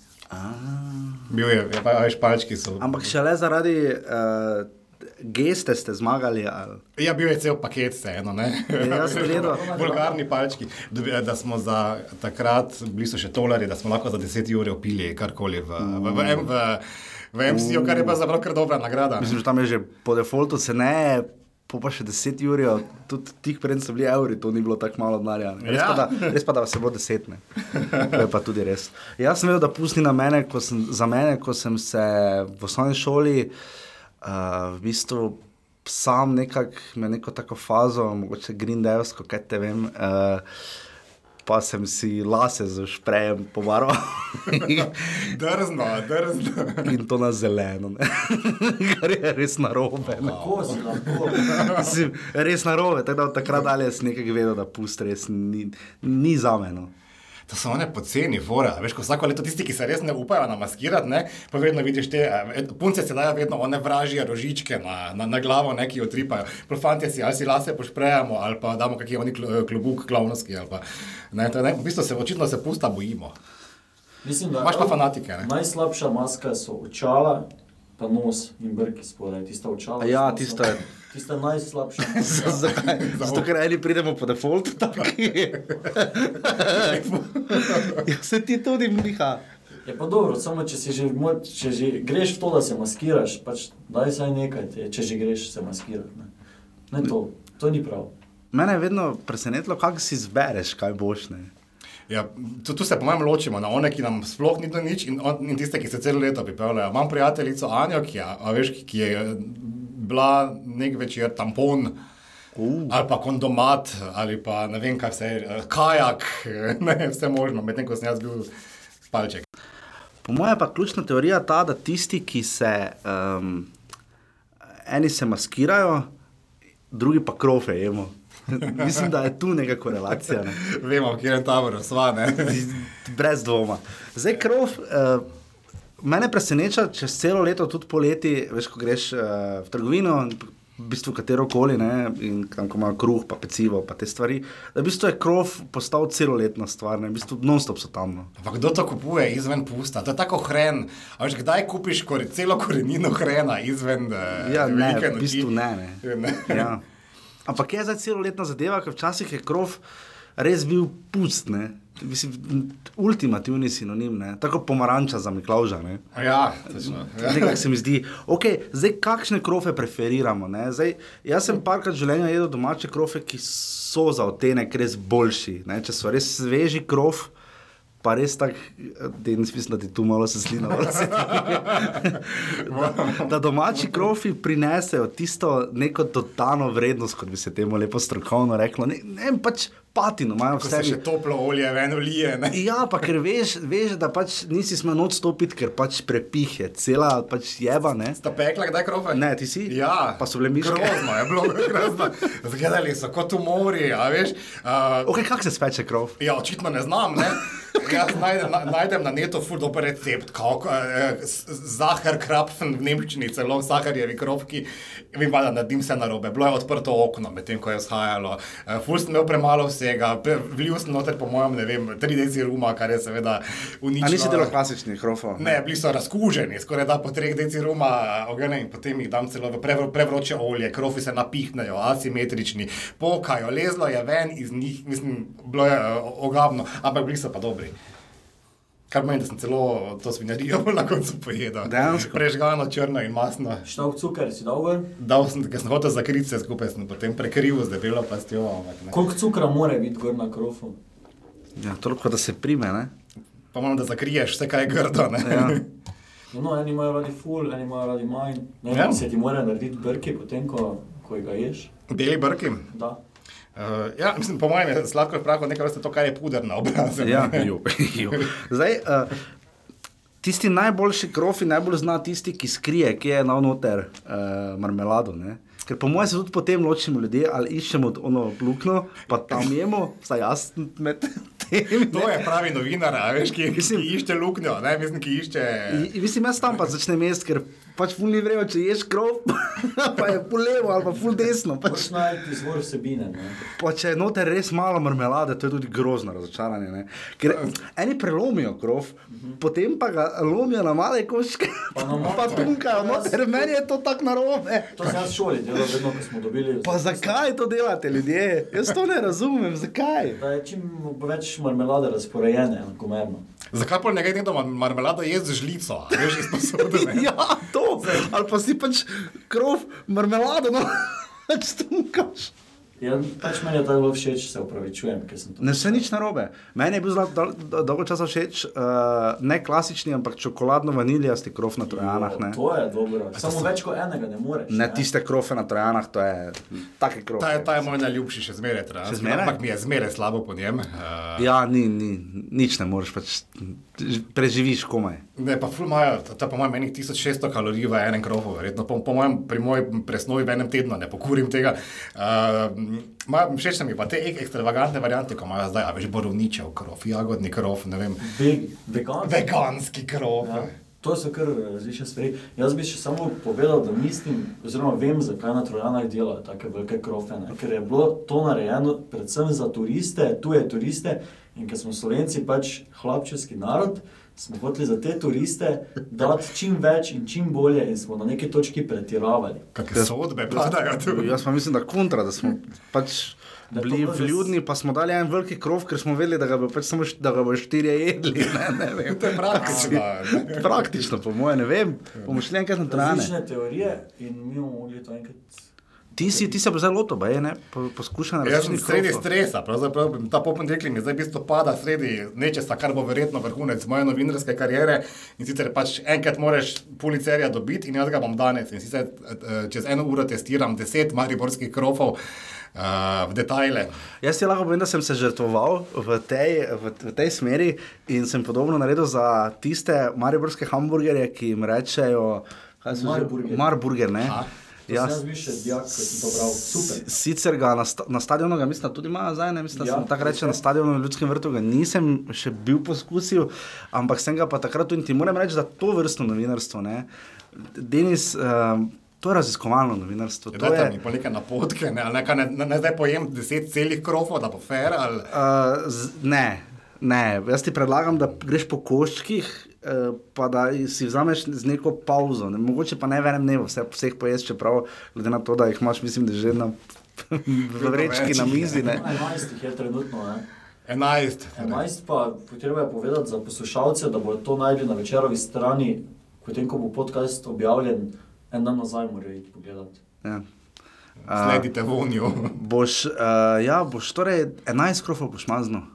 Bil je, je pa veš, palčki so. Ampak šele zaradi uh, geste ste zmagali. Ali... Ja, bil je cel paket, vseeno. ne. Ja, jaz sem gledal. Vulgarni palčki. Dobi- eh, Da smo za takrat, bili so še tolarji, da smo lahko za 10 ur opili karkoli v, v, v, M- v, v MCO, kar je pa zapravo kar dobra nagrada. Mislim, že tam je že po defaultu se ne. Po pa še 10 ur, tudi tih pred so bili evri, to ni bilo tako malo denarja. ne. Res, Ja. pa, da, res pa, da se bo deset, ne. To je pa tudi res. Jaz sem vedel, da pusti na mene, ko sem, za mene, ko sem se v osnovni šoli uh, v bistvu sam nekako, me neko tako fazo, mogoče grindevsko, kaj te vem. Uh, Pa sem si lase z šprejem pobarval Drzno, drzno. in to na zeleno, ne. kar je res narobe. Ne. Kako si lahko? Mislim, res na robe, tako da od takrat dalje sem nekaj vedel, da pust res ni, ni za mene. no. To so one poceni, fora. Veš, ko vsako leto tisti, ki se res ne upajo namaskirati, ne, pa vedno vidiš te, eh, punce se dajo vedno one vražje rožičke na, na, na glavo, ne, ki jo tripajo. Profantje si ali si lase pošprejamo, ali pa damo kakšen oni kl, klobuk klavnovski. ali Pa, ne, to, je ne, v bistvu se očitno se pusta bojimo. Mislim, da, Imaš pa fanatike, ne? Najslabša maska so očala, pa nos in brki spodaj. Tista očala. Ja, s nosom- tisto je. Tista najslabša. maska. Zakaj? Zato, ker eni pridemo po defaultu, taki. ja, se ti tudi mliha. Je pa dobro, samo če, si že, mo- če že greš v to, da se maskiraš, pač daj saj nekaj, te, če že greš se maskirati. Ne, ne to, to ni prav. Mene je vedno presenetilo, kako si izbereš, kaj boš. Ne. Ja, tu, tu se, po mojem, ločimo na one, ki nam sploh ni do nič, in, on, in tiste, ki se celo leto pripeljejo. Imam prijateljico Anjo, ki je, a veš, ki- ki je bila nek večer tampon. Uh. Ali pa kondomat, ali pa ne vem, kaj vse, eh, kajak, ne, vse možno, medtem ko sem jaz bil palček. Po mojem pa ključna teorija ta, da tisti, ki se um, eni se maskirajo, drugi pa krofe jemo. Mislim, da je tu neka korelacija. Ne. Vemo, kje je tabor, sva ne. Brez dvoma. Zdaj, krov. Uh, Mene preseneča, če celo leto, tudi poleti, veš, ko greš uh, v trgovino, in p- v bistvu katero koli, ne, in tam, ko ima kruh, pa pecivo, pa te stvari, da v bistvu je krov postal celoletna stvar, ne, v bistvu non-stop so tam. No. Ampak kdo to kupuje izven pusta? To je tako hren. A veš, kdaj kupiš kore, celo korenino hrena izven? eh, Ja, ne, velike v noči? bistvu ne. ne. Ja. Ampak je zdaj celoletna zadeva, ker včasih je krov res bil pust, ne. Mislim, ultimativni sinonim, ne. tako pomaranča za Miklauža. Ne. Ja, točno. Ja. Nekako se mi zdi, okay, zdaj kakšne krofe preferiramo. ne? Zdaj, jaz sem parkrat v življenju jedel domače krofe, ki so za odtenek res boljši. Ne? Če so res sveži krof, pa res tako, Denis, mislim, da ti tu malo seslina. da, da domači krofi prinesejo tisto neko dodano vrednost, kot bi se temu lepo strokovno reklo. Ne, ne vem, pač patino imajo Ko vse. se še toplo olje, eno lije. Ne? Ja, pa ker veš, veš da pač nisi smel odstopiti, ker pač prepih je, cela pač jeba. Ne? Sta pekla, kdaj krofe? Ne, ti si? Ja, Pa so bile miške? Grozno je bilo, grozno. Zgledali so kot v morju, a veš. Uh, Ok, kako se speče krov? ja, očitno ne znam, ne. Jaz najdem na, najdem na netu ful dober recept, kako eh, zahar krapfen v Nemčiji, celo zaharjevi kropki. Mi pa da naredim vse narobe. Bilo je odprto okno, medtem ko je vzhajalo. Eh, ful sem imel premalo vsega, pe- vlil sem noter, po mojem, ne vem, 30 ruma, kar je seveda uničilo. A nisi delal klasičnih rofov? Ne, bili so razkuženi, skoraj da po treh deci ruma, ogene in potem jih dam celo v prevro- prevroče olje, krofi se napihnejo, asimetrični, pokajo, lezlo je ven iz njih, mislim, bilo je eh, ogabno, ampak bili so pa dobri. Kar pomeni, da sem celo to svinjarijo na koncu pojedel. Dejansko? Prežgano, črno in masno. Štav cukor si dal gor. Dal sem, ker sem hotel zakriti se skupaj, sem potem prekril z debelo pastjo. ampak ne. Koliko cukra more biti gor na krofu? Ja, toliko, da se prime, ne? Pa moram, da zakriješ vse, kar je grdo. ne. Ja. No, No, eni imajo radi full, eni imajo radi manj. Ne, Ja. ja. Se ti mora narediti brki, potem ko, ko ga ješ. Beli brki. Da. Uh, ja, mislim, po mojem je sladkor prah nekaj vrste to, kar je puder na obrazu. Ja, ju, ju. Zdaj, uh, tisti najboljši krofi najbolj zna tisti, ki skrije, ki je na noter uh, marmelado. Ne? Ker po mojem se tudi potem ločimo ljudi, ali iščemo ono luknjo, pa tam jemo, vsaj jaz med tem. To je pravi novinar, a veš, ki, Mislim- ki išče luknjo, ne, mislim, ki išče. In mislim, jaz tam pa začnem jesti, ker pač ful ni vrejo, če ješ krov, pa je ful levo ali pa ful desno. Pač. Moraš najti izvor vsebine. Ne? Pa če je noter res malo marmelade, to je tudi grozno razočaranje. Ne? Ker Ja. eni prelomijo krov, potem pa ga lomijo na male koščke, Pa na malo. pa tunkajo noter, meni je to tako narobe. To sem jaz v šoli delal, vedno ko smo dobili. Pa zakaj to delate, ljudje? Jaz to ne razumem, zakaj. Da je čim več marmelade razporejene, enakomerno. Zakaj pa nekaj nekdo marmelado je z žlico, a veš, iz posode? ne. Ja, to, ali pa si pač krov, marmelado, no, pač tunkaš. Ja, pač meni je tako bilo všeč, se upravičujem, ker sem to. Ne, vse nič narobe. Meni je bil zelo dol, do- dolgo časa všeč, uh, ne klasični, ampak čokoladno-vanilijasti krof na trojanah. Ne, To je dobro. Samo več kot enega ne moreš. ne tiste krofe na trojanah, to je take krofe. Ta, je- ta je moj najljubši, še zmeraj traja. Še zmeraj? Ampak mi je zmeraj slabo po njem. Uh, Ja, ni, ni, nič ne moreš, pač ž- preživiš komaj. ne, pa ful imajo, ta- ta po mojem meni 1600 kalorij v enem krovu, verjetno. Po, po mojem, pri moji presnovi v enem tednu ne pokurim tega. Uh, všeč se mi pa te ek- ekstravagantne variante, ko imajo zdaj, a veš, borovničev krov, jagodni krov, ne vem, Ve, vegan. veganski krov. Ja. Ja. To so kar različne stvari. Jaz bi še samo povedal, da mislim, oziroma vem, zakaj na Trojanah delajo tako velike krofe. Ne? Ker je bilo to narejeno predvsem za turiste, tuje turiste in ker smo Slovenci pač hlapčevski narod. Smo hoteli za te turiste dati čim več in čim bolje, in smo na neki točki pretiravali. Kakšne sodbe padajo tu? Jaz pa mislim, da kontra, da smo pač Da to bili bo res- vljudni, pa smo dali en veliki krov, ker smo vedeli, da ga bo, pač samo, št- da ga bo štirje jedli. Ne, ne vem. To je praktično. Praktično, po mojem, ne vem. Bomo šli enkrat na trajanje. Različne teorije in mi bomo mogli to enkrat. Ti si, ti se pa zelo lotoba, je ne, Po- poskušam Ja, Jaz sem različnih sredi krofov. stresa, pravzaprav bi- ta popend rekli mi zdaj v bistvu pada sredi nečesa, kar bo verjetno vrhunec moje novinarske kariere in sicer pač enkrat moraš policerja dobiti in jaz ga bom danes in sicer eh, čez eno uro testiram deset mariborskih krofov eh, v detajle. Jaz ti lahko povem, da sem se žrtvoval v tej, v, v tej smeri in sem podobno naredil za tiste mariborske hamburgerje, ki jim rečejo kaj se že- Marburger. Marburger ne? To Ja, sem Jaz bi še dijak, ko sem to bral, super. s- Sicer ga na, sta, na stadionu, ga mislim, da tudi ima zdaj, ne mislim, da Ja, ja, tako reče res je. na stadionu na ljudskem vrtu, ga nisem še bil poskusil, ampak sem ga pa takrat tudi in ti moram reči, da to vrstno novinarstvo, ne, Denis, um, to je raziskovalno novinarstvo. Ja, Je to da je, mi pa neke napotke, ne, ali neka ne, ne, ne zdaj pojem deset celih krofov, da bo fair ali... Uh, z, ne, ne, jaz ti predlagam, da greš po koščkih, uh, pa da si vzameš z neko pauzo. Ne, mogoče pa ne v enem dnevu, vse, vseh poješ, čeprav glede na to, da jih imaš, mislim, da že na v vrečki na mizi. Ne. 11 jih je trenutno. Ne? 11. 11 pa potrebno je povedati za poslušalce, da bodo to najdli na večerovi strani, potem ko bo podcast objavljen, en dan nazaj morajo iti pogledati. Ja. Eh, Sledite vonju. Boš, uh, ja, boš torej 11 krofov boš mazno.